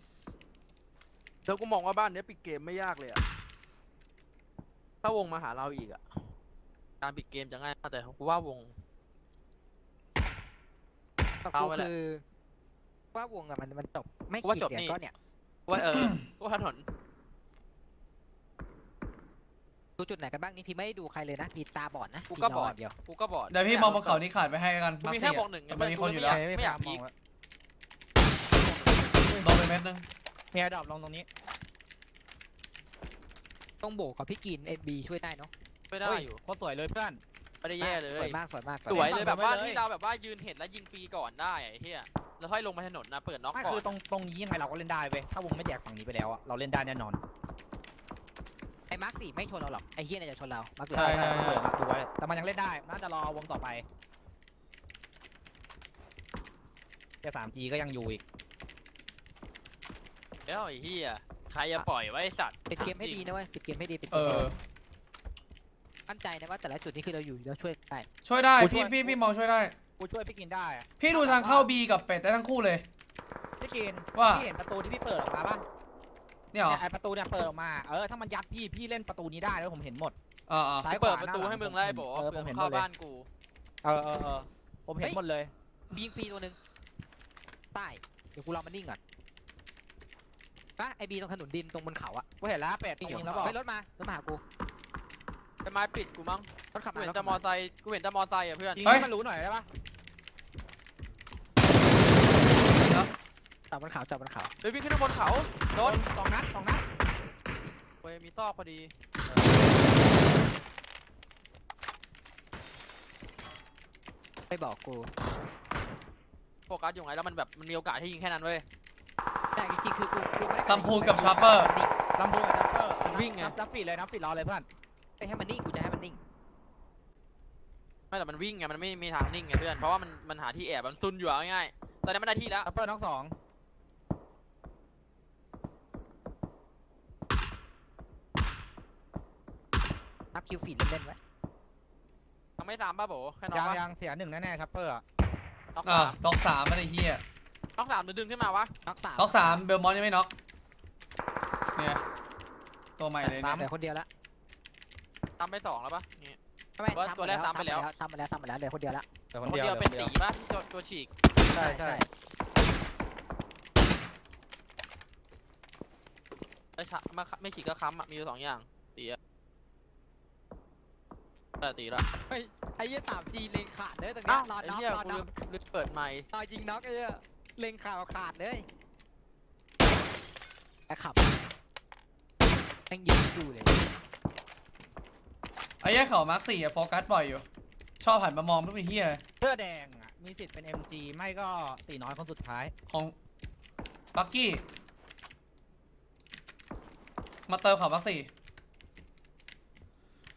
แล้วกูมองว่าบ้านเนี้ยปิดเกมไม่ยากเลยอะถ้าวงมาหาเราอีกอะการปิดเกมจะง่ายมากแต่กูว่าวงกับเอากูไปแหละคือ ว่าวงอะมันมันจบไม่ว่าขีดจบเหรียญนี่ก็เนี่ยว่าเออว่าถนนดูจุดไหนกันบ้างนี่พี่ไม่ได้ดูใครเลยนะพี่ตาบอดนะกูก็พี่นนบอดอย่างเดียวกูก็บอดเดี๋ยวพี่มองบนเขาที่ขาดไปให้กันกูมามีร์คแค่สี่วอะงหนึ่งแต่มันมีคนอยู่แล้วไม่ไม่อยากพีคโดนไปเม็ดนึงมีดรอปลงตรงนี้ ต้องโบกกับพี่กินเอ็บีช่วยได้เนาะไม่ได้เฮ้อยู่โคตรสวยเลยเพื่อน ไม่ได้แย่เลสวยย มากสวยมากสวยเลยแบบว่าฝั่งนู้นไปเลยที่เราแบบว่ายืนเห็นแล้วยิงฟรีก่อนได้ไอ้เหี้ย แล้วค่อยลงมาถนนนะ เปิดน็อกไม่ก่อคือนตรงตรงนี้ยังไงเราก็เล่นได้เว้ยถ้าวงไม่แจกฝั่งนี้ไปแล้วอะเราเล่นได้แน่นอนไอ้มาร์คสี่ไม่ชนเราหรอกไอ้เฮียเนี่ยจะชนเรามาร์คเหลือใช่ใช่เอใช่อมาดูไว้แต่มันยังเล่นได้น่าจะรอวงต่อไปแต่สามจีก็ยังอยู่อีกแล้วไอ้เหี้ยใครจะปล่อยไว้ไอ้สัตว์ ปิดเกมให้ดีนะเว้ยปิดเกมให้ดีปิดเกเอมให้อ ดีมั่นใจนะว่าแต่ละจุดนี้คือเราอยู่แล้วช่วยได้ช่วยได้กูช่พี่วยพี่พี่มองช่วยได้ กูช่วยพี่กินได้อะพี่ดูทางเข้าบีกับเป็ดได้ทั้งคู่เลย พี่กินว่า พี่เห็นประตูที่พี่เปิดออกมาปะเนี่ยเหรอเนี่ยไอประตูเนี่ยเปิดออกมา เออถ้ามันยัดพี่พี่เล่นประตูนี้ได้แล้วผมเห็นหมดเออเออซ้ายขเปิดวาประหน้าตูหลังให้มึงไล่โบเออเผื่อผมเห็นเข้าหมดเลยบ้านกู เออเออเออผมเห็นหมดเลยยิงฟรีตัวหนึ่งใต้เดี๋ยวกูรอมันนิ่งก่อนปะไอบีตรงถนนดินตรงบนเขาอะกูเห็นแล้วเป็ดนิ่งอยู่ยิงแล้วบอกเฮ้ยรถมารถมาหากูเป็นไม้ปิดกูมั้งรถขับกูมาเห็นรถแต่ขับมอมาไซค์กูเห็นแต่มอไซค์อะเพื่อนยิงเฮ้ยให้มันรู้หน่อยได้ปะ จอดบนเขาจอดบนเขาเฮ้ยวิ่งขึ้นไปบนเขาโดนสองนัดสองนัดเว้ยมีซอกพอดีไม่บอกกูโฟกัสอยู่ไงแล้วมันแบบมันมีโอกาสที่ยิงแค่นั้นเว้ยแต่จริงๆคือกูกูไม่ได้ลำพูนกับชาร์เปอร์ ลำโพงกับซัปเปอร์วิ่งไงนับฟีดเลยนับฟีดรอเลยเพื่อนไอ้ให้มันนิ่งกูจะให้มันนิ่งไม่แต่มันวิ่งไงมันไม่มีทางนิ่งไงเพื่อนเพราะว่ามันมันหาที่แอบมันซุนอยู่เอาง่ายๆตอนนี้มันได้ที่แล้วซัปเปอร์น้องสอง คิวฟีดเล่นๆไว้ทำไม่ตามป้าโบแค่น้อยังงวะยังเสียหนึ่งแน่ๆซัปเปอร์อะน็อกอะสามล็อกสามไม่ได้เฮียน็อกสามหรือดึงขึ้นมาวะน็อกสามล็อกสามเบลมอนยังไม่น็อกเนี่ยตัวใหม่เลยตาเนี่ยมเหลือคนเดียวละตามไปสองแล้วปะนี่ ไม่ว่าตัวแรกซ้ำไปแล้ว ซ้ำไปแล้วซ้ำไปแล้วเหลือคนเดียวละแต่คคนนเดียวเดียวหลืเป็นคตีปะที่ตัวตัวฉีกใช่ใช่ไอ้ฉะมาไม่ฉีกก็ค้ำอะมีอยู่สองอย่างตีอะ เออตีละเฮ้ยไอ้ยี่สามจีเลงขาดเลยตรงอ้าเนี้วยรอไอ้น็อกเหี้ยรอกูน็ลือกมลืมเปิดไมค์รอยิงน็อกไอ้เหี้ยเลงขาดขาดเลยไอ้ขับแม่งยิงดูเลยไอ้เหี้ยเขามาร์คสี่อะโฟกัสบ่อยอยู่ ชอบหันมามองไม่เป็นเฮียเสื้อแดงอะมีสิทธิ์เป็น MG ไม่ก็ตีน้อยคนสุดท้าย ของบักกี้ มาเติมเขามาร์คสี่